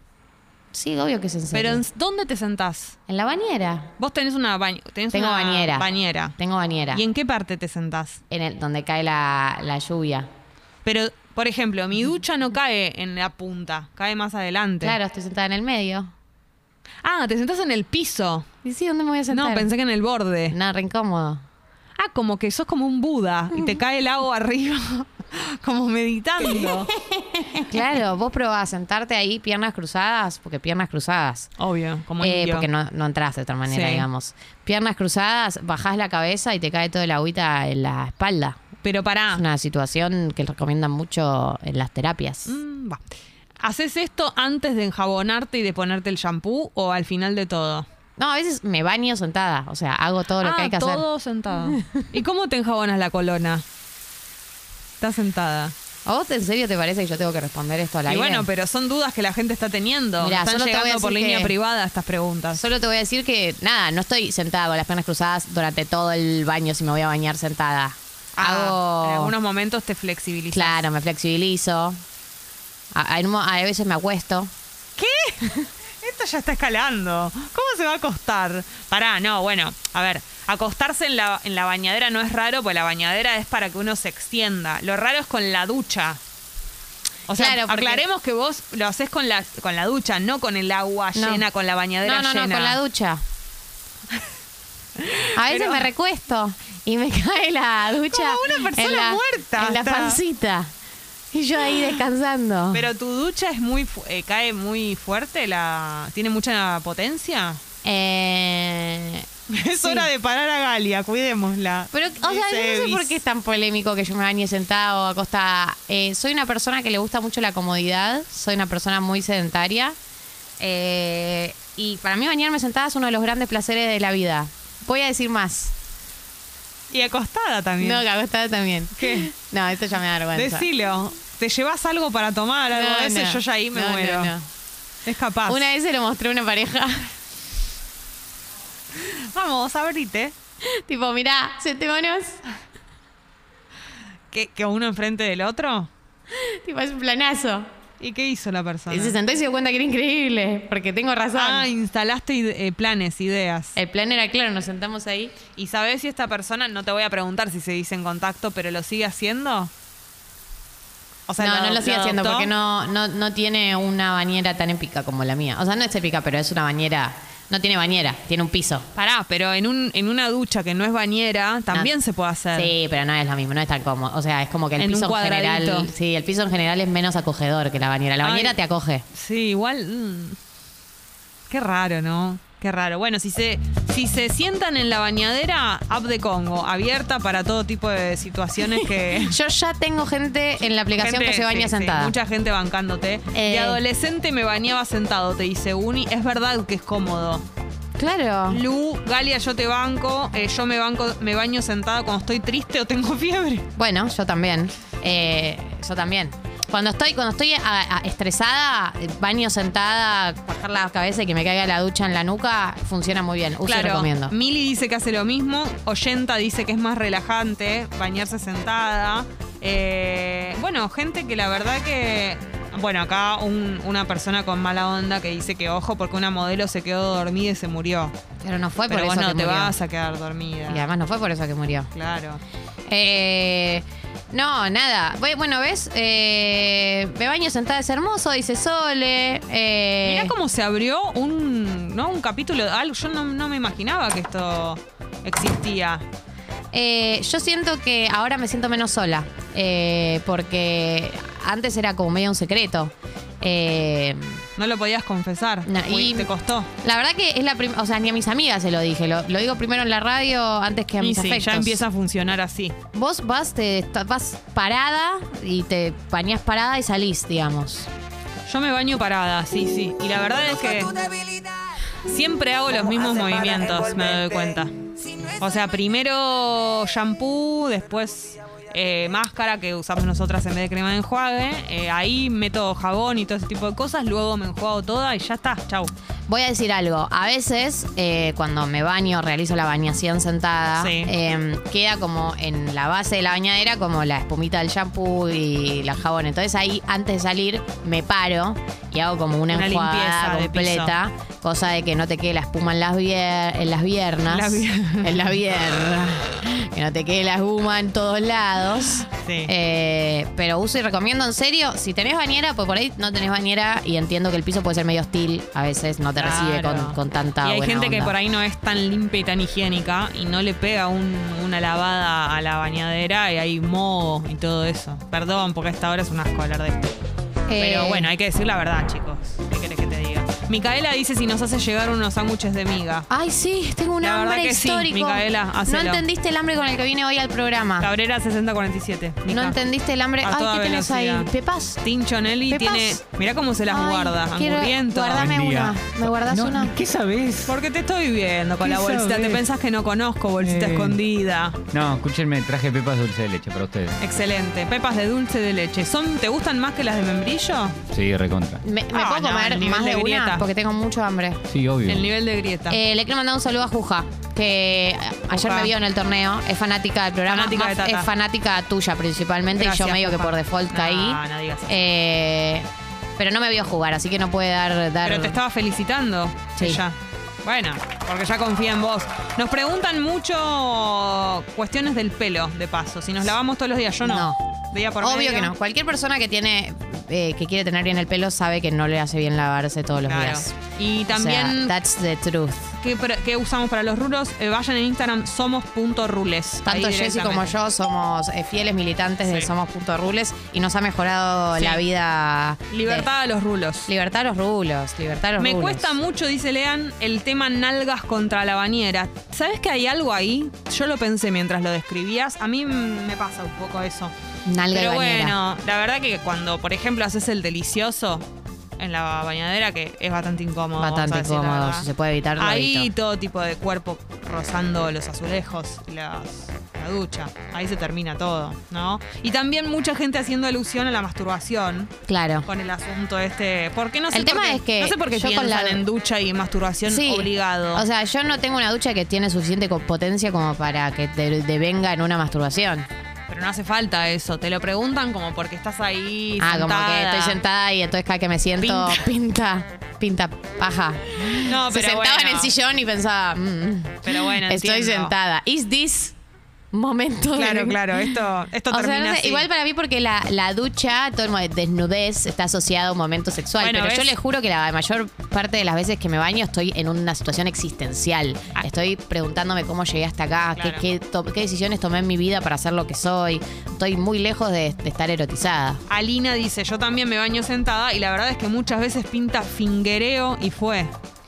Sí, obvio que es en serio. Pero ¿en- ¿dónde te sentás? en la bañera. Vos tenés una bañera. Tengo bañera. bañera. Tengo bañera. ¿Y en qué parte te sentás? En el, donde cae la, la lluvia. Pero, por ejemplo, mi ducha no cae en la punta, cae más adelante. Claro, estoy sentada en el medio. Ah, te sentás en el piso. Y sí, ¿dónde me voy a sentar? No, pensé que en el borde. Nada, re incómodo. Ah, como que sos como un Buda y te cae el agua arriba, como meditando. Claro, vos probás sentarte ahí piernas cruzadas, porque piernas cruzadas. Obvio, como Eh, indio. porque no, no entras de otra manera, Sí. digamos. Piernas cruzadas, bajás la cabeza y te cae toda el agüita en la espalda. Pero pará. Es una situación que recomiendan mucho en las terapias. Mm, va. ¿Haces esto antes de enjabonarte y de ponerte el shampoo o al final de todo? No, a veces me baño sentada, o sea, hago todo lo ah, que hay que todo sentado. ¿Y cómo te enjabonas la colona? Estás sentada. hacer. ¿A vos en serio te parece que yo tengo que responder esto a la Y aire? bueno, pero son dudas que la gente está teniendo. Mirá, Están solo te voy a llegando por decir línea que- privada estas preguntas. Solo te voy a decir que, nada, no estoy sentada con las piernas cruzadas durante todo el baño si me voy a bañar sentada. Ah, En Hago. algunos momentos te flexibilizas. Claro, me flexibilizo. A, a- en un mo- a veces me acuesto. ¿Qué? Esto ya está escalando. ¿Cómo se va a acostar? Pará, no, bueno, a ver, acostarse en la, en la bañadera no es raro, pues la bañadera es para que uno se extienda. Lo raro es con la ducha. O sea, Claro, porque- aclaremos que vos lo haces con la, con la ducha, no con el agua No. llena, con la bañadera No, no, llena. no, con la ducha. A veces Pero- me recuesto y me cae la ducha. Como una persona en la, muerta En la está. pancita. Y yo ahí descansando. Pero tu ducha es muy fu- eh, cae muy fuerte, la tiene mucha potencia. Eh, Es Sí. hora de parar a Galia, cuidémosla. Pero, o sea, Dice yo no sé por Evis. qué es tan polémico que yo me bañe sentado o acostada. Eh, soy una persona que le gusta mucho la comodidad, soy una persona muy sedentaria. eh, y para mí bañarme sentada es uno de los grandes placeres de la vida. Voy a decir más. Y acostada también. No, que acostada también. ¿Qué? No, esto ya me da vergüenza. Decilo. Te llevas algo para tomar, algo No, de ese, no. yo ya ahí me No, no, muero. Ah. no. Es capaz. Una vez se lo mostré a una pareja. Vamos, abrite. tipo, mirá, sentémonos. Que, que uno enfrente del otro. Tipo, es un planazo. ¿Y qué hizo la persona? Y se sentó y se dio cuenta que era increíble, porque tengo razón. ah, instalaste ide- eh, planes, ideas. El plan era claro, nos sentamos ahí. ¿Y sabes si esta persona, no te voy a preguntar si se dice en contacto, pero lo sigue haciendo? O no, no lo sigue haciendo adoptó? porque no, no, no tiene una bañera tan épica como la mía. O sea, no es épica, pero es una bañera. No tiene bañera, tiene un piso. Pará, pero en, un, en una ducha que no es bañera, también No. se puede hacer. Ah, Sí, pero no es lo mismo, no es tan cómodo. O sea, es como que el En un piso en general. cuadradito. Sí, el piso en general es menos acogedor que la bañera. La Ay. bañera te acoge. Sí, igual. mm. Qué raro, ¿no? Qué raro. Bueno, si se, si se sientan en la bañadera, app de Congo, abierta para todo tipo de situaciones que. Yo ya tengo gente en la aplicación Gente, que se baña sí, sentada. sí, mucha gente bancándote. De Eh. adolescente me bañaba sentado, te dice Uni. Es verdad que es cómodo. Claro. Lu, Galia, yo te banco. eh, yo me banco, me baño sentada cuando estoy triste o tengo fiebre. Bueno, yo también. Eh, yo también. Cuando estoy, cuando estoy a- a- estresada, eh, baño sentada, bajar la cabeza y que me caiga la ducha en la nuca, funciona muy bien. Uso y recomiendo. Mili dice que hace lo mismo. Oyenta dice que es más relajante bañarse sentada. Eh, bueno, gente que la verdad que. Bueno, acá un- una persona con mala onda que dice que ojo porque una modelo se quedó dormida y se murió. Pero no fue por Pero eso vos no que te murió. vas a quedar dormida. Y además no fue por eso que murió. Claro. Eh, no, nada. Bu- Bueno, ¿ves? Eh, me baño sentada, es hermoso, dice Sole. Eh, Mirá cómo se abrió un, ¿no? un capítulo. Algo, yo no, no me imaginaba que esto existía. eh, yo siento que ahora me siento menos sola. eh, porque antes era como medio un secreto. Eh, No lo podías confesar. No, Uy, y- te costó. la verdad que es la primera, o sea, ni a mis amigas se lo dije, lo, lo digo primero en la radio antes que a Y mis sí, afectos. ya empieza a funcionar así. Vos vas, te, vas parada y te bañás parada y salís, digamos. Yo me baño parada, sí, sí. Y la verdad es que siempre hago los mismos movimientos, me doy cuenta. O sea, primero shampoo, después eh, máscara que usamos nosotras en vez de crema de enjuague. Eh, ahí meto jabón y todo ese tipo de cosas. Luego me enjuago toda y ya está, chau. Voy a decir algo. A veces, eh, cuando me baño, realizo la bañación sentada, Sí. eh, queda como en la base de la bañadera, como la espumita del shampoo y la jabón. Entonces ahí, antes de salir, me paro y hago como una, Una enjuagada limpieza de completa. cosa de que no te quede la espuma en las, vier- en las piernas. La vier- en la pierna. que no te quede la espuma en todos lados. Sí. Eh, pero uso y recomiendo en serio. Si tenés bañera, pues por ahí no tenés bañera y entiendo que el piso puede ser medio hostil. A veces no te recibe Claro. con, con tanta. Y hay buena gente que onda. por ahí no es tan limpia y tan higiénica y no le pega un- una lavada a la bañadera y hay moho y todo eso. Perdón, porque a esta hora es un asco hablar de esto. Pero Eh, bueno, hay que decir la verdad, chicos. ¿Qué querés que te diga? Micaela dice si nos hace llegar unos sándwiches de miga. Ay, sí, tengo un La verdad hambre que sí, histórico. Micaela, no hacelo. entendiste el hambre con el que vine hoy al programa. Cabrera 6047. Mica. Ah. No entendiste el hambre. A Ay, toda ¿qué tenés velocidad. ahí? ¿Pepas? Tincho Nelly Pepas. tiene. Mirá cómo se las Ay, guarda, quiero- angurriento. guardame Buen día. una. ¿Me guardás No, una? ¿Qué sabés? Porque te estoy viendo con ¿Qué la bolsita. sabés? Te pensás que no conozco bolsita Eh. escondida. No, escúchenme, traje pepas dulce de leche para ustedes. Excelente. Pepas de dulce de leche. ¿Son, ¿Te gustan más que las de membrillo? Sí, recontra. ¿Me, me Ah, puedo no, comer el nivel más de, de una? grieta. Porque tengo mucho hambre. Sí, obvio. El nivel de grieta. Eh, le quiero mandar un saludo a Juja, que eh, ayer Juja. me vio en el torneo. Es fanática del programa. Fanática más- de Tata. es fanática tuya principalmente. y Gracias, yo medio que Juja. por default No, caí. no digas eso. Eh, pero no me vio jugar, así que no puede dar. dar Pero te estaba felicitando Sí. ella. Bueno, porque ya confía en vos. Nos preguntan mucho cuestiones del pelo, de paso. Si nos lavamos todos los días, yo no. No. Día por Obvio medio. que no. Cualquier persona que tiene. eh, que quiere tener bien el pelo sabe que no le hace bien lavarse todos los Claro. días. Y O sea, también, that's the truth. ¿qué, pre- qué usamos para los rulos? Eh, vayan en Instagram, somos.rules. Tanto Jessy como yo somos eh, fieles militantes de Sí. Somos Punto Rules y nos ha mejorado Sí. la vida. de- Libertad a los rulos. Libertad a los rulos, libertad a los Me rulos. cuesta mucho, dice Lean, el tema nalgas contra la bañera. ¿Sabes que hay algo ahí? Yo lo pensé mientras lo describías. A mí mm, me pasa un poco eso. Nalga Pero y bañera. bueno, la verdad que cuando, por ejemplo, haces el delicioso en la bañadera, que es bastante incómodo. vamos a Bastante decir la incómodo, verdad. si se puede evitar. lo Ahí evito. todo tipo de cuerpo rozando los azulejos, las- la ducha. Ahí se termina todo, ¿no? Y también mucha gente haciendo alusión a la masturbación Claro. con el asunto este. ¿Por qué no sé El tema por qué- es que No sé por qué yo con piensan la- en ducha y masturbación obligado. O sea, yo no tengo una ducha que tiene suficiente co- potencia como para que te devenga en una masturbación. Pero no hace falta eso. Te lo preguntan como porque estás ahí. Ah, como que sentada. estoy sentada y entonces cada que me siento pinta, pinta, paja. No, Se pero sentaba bueno. en el sillón y pensaba, mm, Pero bueno, estoy entiendo. sentada. Is this momento de- Claro, claro. Esto, esto O sea, termina no sé, así. igual para mí porque la, la ducha, todo el mo- desnudez está asociado a un momento sexual, Bueno, pero yo ¿ves? le juro que la mayor parte de las veces que me baño estoy en una situación existencial. Estoy preguntándome cómo llegué hasta acá, qué- Ah. Claro. qué, to- qué decisiones tomé en mi vida para ser lo que soy. Estoy muy lejos de, de estar erotizada. Alina dice, yo también me baño sentada y la verdad es que muchas veces pinta fingereo y fue.